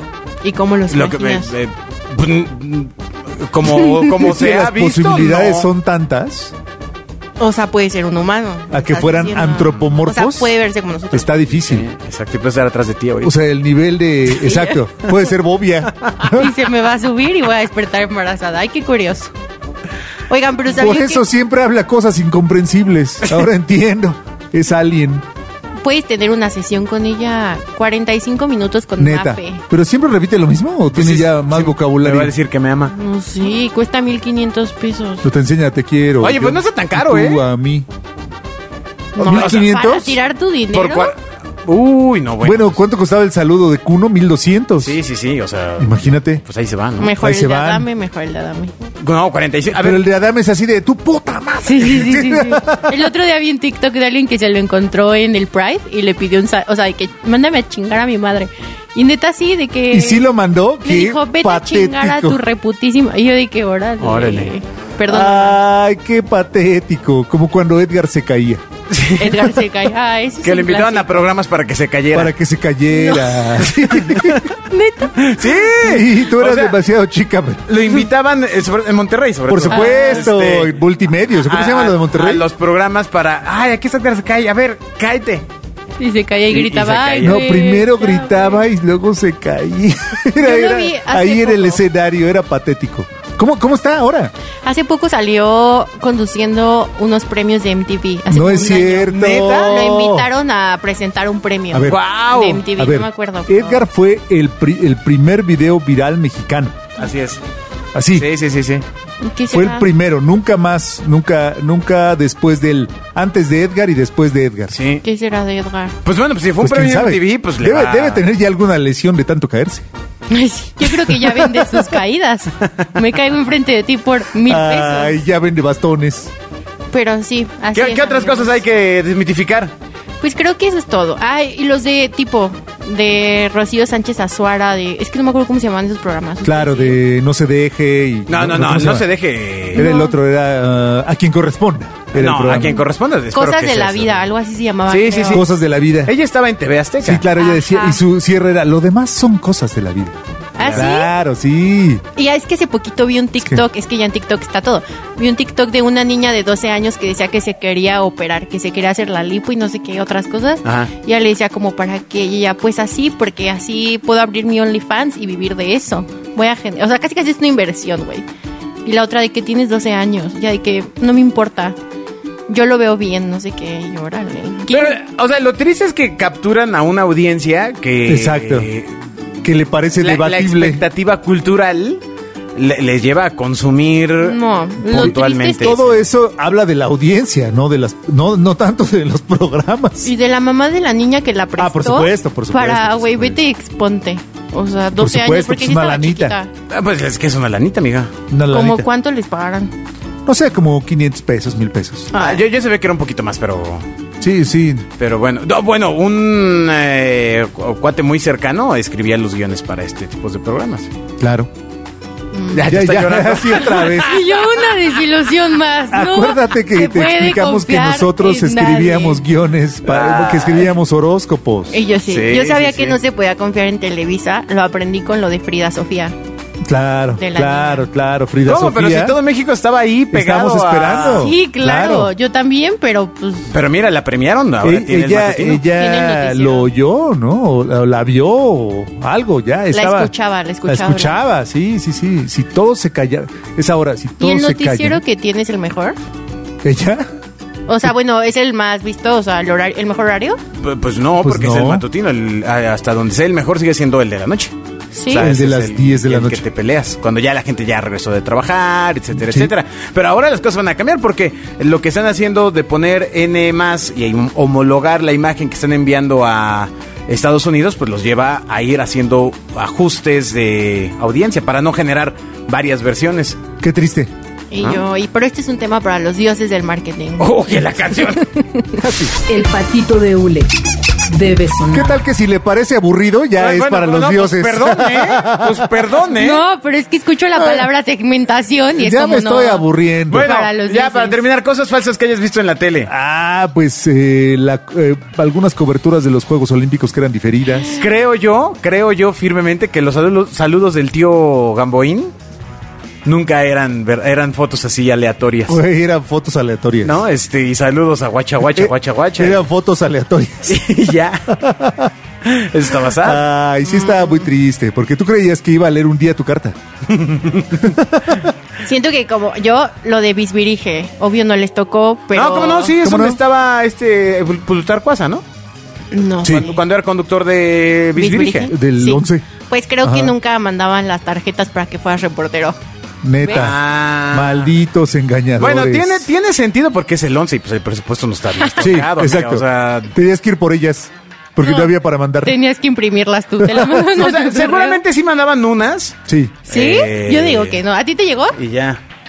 ¿Y cómo los Lo que me- imaginas? eh, mm, como, como Es que se ha las visto. posibilidades no. son tantas O sea, puede ser un humano. a que estás fueran diciendo. antropomorfos. O sea, puede verse como nosotros. Está Sí, difícil. exacto. Y puede estar atrás de ti ahorita. O sea, el nivel de... Exacto. Puede ser bobia. y se me va a subir y voy a despertar embarazada. Ay, qué curioso. Oigan, pero Por ¿sabían eso siempre habla cosas incomprensibles. Ahora entiendo. Es alien, que puedes tener una sesión con ella 45 minutos con neta. Mafe? Pero siempre repite lo mismo o tiene Sí, ya sí, más sí, vocabulario. Me va a decir que me ama. No sé, cuesta 1500 pesos. Yo te enseña, te quiero. Oye, Yo- pues no está tan caro, tú ¿eh? a mí. No, ¿mil o sea, quinientos? Para tirar tu dinero. Por cua- Uy, no, bueno. pues. Bueno, ¿cuánto costaba el saludo de Cuno? 1200. Sí, sí, sí. O sea, Imagínate. pues ahí se va, ¿no? Mejor Ahí el se de van. Adame, mejor el de Adame. No, 45. A Pero el ver, de Adame es así de tu puta madre. Sí, sí, sí, sí, sí. El otro día vi un TikTok de alguien que se lo encontró en el Pride y le pidió un... sa- O sea, de que mándame a chingar a mi madre. Y neta sí, de que... Y sí lo mandó. Le Qué dijo, vete a patético. chingar a tu reputísima. Y yo dije, órale. Órale. Perdón, Ay, qué patético. Como cuando Edgar se caía. Edgar se cae. Ah, eso es que le un invitaban a clásico. programas para que se cayera. Para que se cayera. Sí, Sí. y tú eras O sea, demasiado chica. pero- Lo invitaban eh, sobre- en Monterrey, sobre Por todo. supuesto. Este, Multimedios. ¿Cómo a- se llama lo de Monterrey? A los programas para. Ay, aquí está se cae. A ver, cállate. Y se caía y Y- y se gritaba. caía. "Ay, No, güey, primero ya, gritaba y luego se caía. Era- Yo lo era- vi hace ahí en el poco. escenario era patético. ¿Cómo, cómo está ahora? güey". Hace poco salió conduciendo unos premios de MTV. hace no como es un año. cierto. ¿Neta? Lo invitaron a presentar un premio A ver. ¡Guau! de MTV, A ver, no me acuerdo. Edgar fue el, pri- el primer video viral mexicano. Así es. Así. Sí, sí, sí, sí. ¿Qué Fue el será? primero, nunca más, nunca, nunca después del, antes de Edgar y después de Edgar. Sí. ¿Qué será de Edgar? Pues bueno, pues si fue un Pues quién premio en sabe. TV, pues le debe, va- debe tener ya alguna lesión de tanto caerse. Ay, sí, Yo creo que ya vende sus caídas. Me caigo enfrente de ti por mil pesos. Ay, ya vende bastones. Pero sí, así ¿Qué, es, qué otras amigos. cosas hay que desmitificar? Pues creo que eso es todo. Ay, y los de tipo, de Rocío Sánchez Azuara, de... Es que no me acuerdo cómo se llamaban esos programas. Claro, de no se deje y. No, no, no, ¿cómo no, se llama? se deje. Era el otro, era ah, a quien corresponda. Era el No, a programa. quien corresponda. espero Cosas que de sea la eso. vida, algo así se llamaba. Sí, sí, creo. sí. Cosas de la vida. Ella estaba en TV Azteca. Sí, claro, ella decía, Ajá. y su cierre era, lo demás son cosas de la vida. ¿Ah, sí? Claro, sí. Y es que hace poquito vi un TikTok, es que ya en TikTok está todo. Vi un TikTok de una niña de 12 años que decía que se quería operar, que se quería hacer la lipo y no sé qué otras cosas. Ajá. Y ella le decía como para que ella, pues así, porque así puedo abrir mi OnlyFans y vivir de eso. Voy a gen- o sea, casi casi es una inversión, güey. Y la otra de que tienes 12 años, ya de que no me importa. Yo lo veo bien, no sé qué, y órale. Pero, ¿Quién- o sea, lo triste es que capturan a una audiencia que. eh, Exacto. Que le parece la, la debatible. expectativa cultural le- les lleva a consumir No, lo puntualmente. triste es Todo eso habla de la audiencia, no de las, no, no tanto de los programas. Y de la mamá de la niña que la prestó. Ah, por supuesto, por supuesto, Para, por güey, supuesto. vete y exponte. O sea, 12 años, supuesto, porque pues, sí una estaba lanita. chiquita. Ah, pues es que es una lanita, amiga. Una ¿Cómo lanita. cuánto les pagarán? No sé, como 500 pesos, 1000 pesos. Ah, yo, yo se ve que era un poquito más, pero... Sí, sí. Pero bueno, no, bueno, un eh, cu- cuate muy cercano escribía los guiones para este tipo de programas. Claro. Mm. Ya, ya está llorando. así otra vez. Y yo una desilusión más, ¿no? Acuérdate Se que te puede explicamos que confiar nosotros en nadie. escribíamos guiones, para, que escribíamos horóscopos. Y yo sí. Sí, yo sabía sí, que sí. no se podía confiar en Televisa. Lo aprendí con lo de Frida Sofía. Claro, De la claro, claro. Frida ¿Cómo? Pero Sofía. si todo México estaba ahí pegado Estamos a- esperando. Sí, claro. Oh, claro. Yo también, pero pues. Pero mira, la premiaron, ahora E- tiene el ella matutino. Tiene el ella noticiero. lo oyó, ¿no? O la, o la vio o algo, ya estaba. escuchaba, la escuchaba, La escuchaba, sí, sí, sí. Si todo se calla, es ahora, si todo ¿Y el se noticiero calla. que tiene es el mejor? Ella O sea, bueno, es el más visto, o sea, el, horario, el mejor horario. P- Pues no, Pues porque no. es el matutino. el- a- hasta donde sea el mejor sigue siendo el de la noche. Sí. El ese de es las 10 de la el noche. que te peleas, cuando ya la gente ya regresó de trabajar, etcétera, Sí. etcétera. Pero ahora las cosas van a cambiar porque lo que están haciendo de poner N más y hom- homologar la imagen que están enviando a Estados Unidos, pues los lleva a ir haciendo ajustes de audiencia para no generar varias versiones. Qué triste. Y Ah. yo, y pero este es un tema para los dioses del marketing. ¡Oh, que la canción! El patito de hule debe ¿Qué sonar. tal que si le parece aburrido ya es Bueno, para pues los no, dioses? Pues perdón, ¿eh? Pues perdón, ¿eh? No, pero es que escucho la palabra segmentación y es ya como me estoy no. aburriendo. Bueno, Para los ya dioses. para terminar, cosas falsas que hayas visto en la tele. Ah, pues eh, la- eh, algunas coberturas de los Juegos Olímpicos que eran diferidas. Creo yo, creo yo firmemente que los saludos, saludos del tío Gamboín nunca eran ver- eran fotos así aleatorias. Güey, eran fotos aleatorias. ¿No? Este, y saludos a guacha guacha Eh, guacha guacha. Eran fotos aleatorias. Y ya. Eso está basado. Ay, Ah, sí estaba muy triste, porque tú creías que iba a leer un día tu carta. Siento que como yo lo de Bisbirige, obvio no les tocó, pero No, Ah, cómo no, sí, eso ¿Cómo no? estaba este Pul- Plutarco Asa, ¿no? No. Sí. Cuando, cuando era conductor de Visvirge. Bisbirige. Del 11. Pues creo Ajá. que nunca mandaban las tarjetas para que fueras reportero. Neta. Ah. Malditos engañadores. Bueno, tiene, tiene sentido porque es el 11 y pues el presupuesto no está bien Sí, estancado, amiga, exacto. O sea, Tenías que ir por ellas, porque no, No. había para mandar. Tenías que imprimirlas tú, te las mandaban a o tu sea, correo. seguramente sí mandaban unas, Sí. ¿Sí? Eh. Yo digo que no. ¿A ti te llegó? Y ya.